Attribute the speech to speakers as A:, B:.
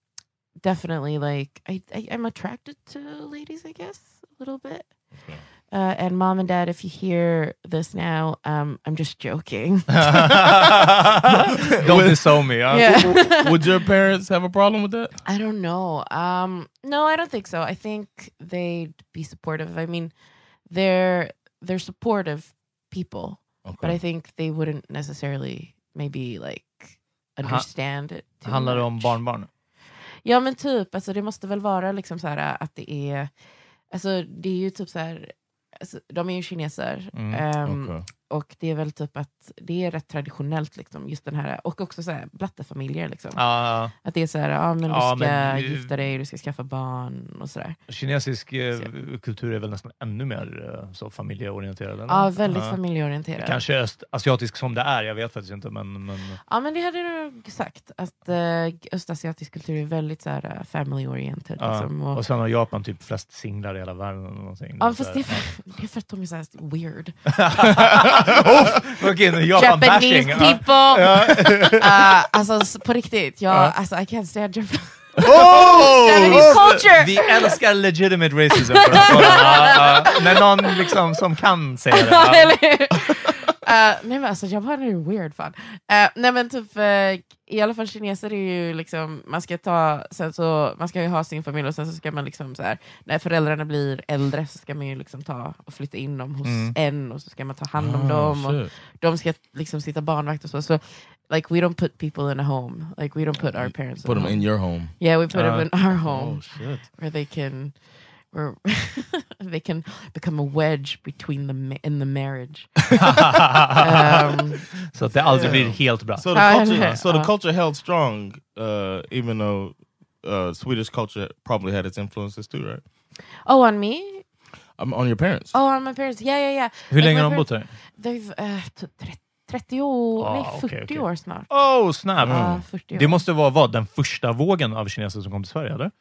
A: definitely like I, I i'm attracted to ladies i guess a little bit
B: Okay.
A: uh and mom and dad if you hear this now um i'm just joking
C: Don't disown me. ja.
A: yeah
B: Uh, Would your parents have a problem with that?
A: i don't know um no i don't think so i think they'd be supportive i mean they're they're supportive people
B: Okay.
A: but i think they wouldn't necessarily maybe like understand it too
C: Handlar det om
A: much.
C: barnbarn?
A: Ja men typ, alltså, det måste väl vara liksom så här att det är, alltså det är ju typ så här, alltså, de är ju kineser.
C: Mm,
A: ehm,
B: Okay.
A: Och det är väl typ att det är rätt traditionellt liksom, just den här, och också så här blattefamiljer liksom.
C: Ja,
A: Att det är så här, ja men du
C: Ja,
A: ska
C: men-
A: gifta dig, du ska skaffa barn och sådär.
C: kinesisk eh, kultur är väl nästan ännu mer eh, så familjeorienterad? eller?
A: Ja, väldigt
C: Ja.
A: familjeorienterat.
C: Kanske östasiatisk som det är, jag vet faktiskt inte. Men, men,
A: Ja men det hade du nog sagt, att eh, östasiatisk kultur är väldigt så här eh, family-oriented.
C: ja.
A: liksom, och,
C: och sen har Japan typ flest singlar i hela världen. Eller någonting.
A: ja
C: Så här.
A: fast det är, för, det är för att de är så här weird.
C: Uff, Okej, nu Japan
A: Japanese
C: bashing. Ja.
A: people! uh, alltså s- på riktigt, jag, alltså, I can't stand Japan. Japanese
C: Ah!
A: culture!
C: Oh! Vi älskar legitimate racism. på den här podden. Ja, ja. När någon liksom som kan säga det.
A: Ja,
C: Ja.
A: Eller hur? Eh, nej men alltså Japan är ju weird fan. Eh, nej men typ, eh, i alla fall kineser är ju liksom, man ska ta, sen så, man ska ju ha sin familj och sen så ska man liksom så här, när föräldrarna blir äldre så ska man ju liksom ta och flytta in dem hos en och så ska man ta hand om dem och
B: Mm. Ah, shit.
A: de ska liksom sitta barnvakt och så. så Like we don't put people in a home. Like we don't put our parents
B: Put
A: in
B: them
A: a home.
B: in your home.
A: Yeah, we put them in our home
B: Oh shit.
A: where they can, where they can become a wedge between the ma- in the marriage. um,
C: Så att det aldrig blir helt bra.
B: So the
A: Uh,
B: culture, so the
A: uh.
B: culture held strong, uh, even though uh, Swedish culture probably had its influences too, right?
A: oh, on me?
B: Um, on your parents.
A: Oh, on my parents? Yeah, yeah, yeah.
C: Hur länge
A: my
C: har de
A: par-
C: bott här?
A: They've uh, typ tre- 30 år,
C: Ah,
A: nej 40
C: okej, okej.
A: år snart.
C: Oh, snap!
A: Ja, 40 år.
C: Det måste vara vad, den första vågen av kineser som kom till Sverige, eller?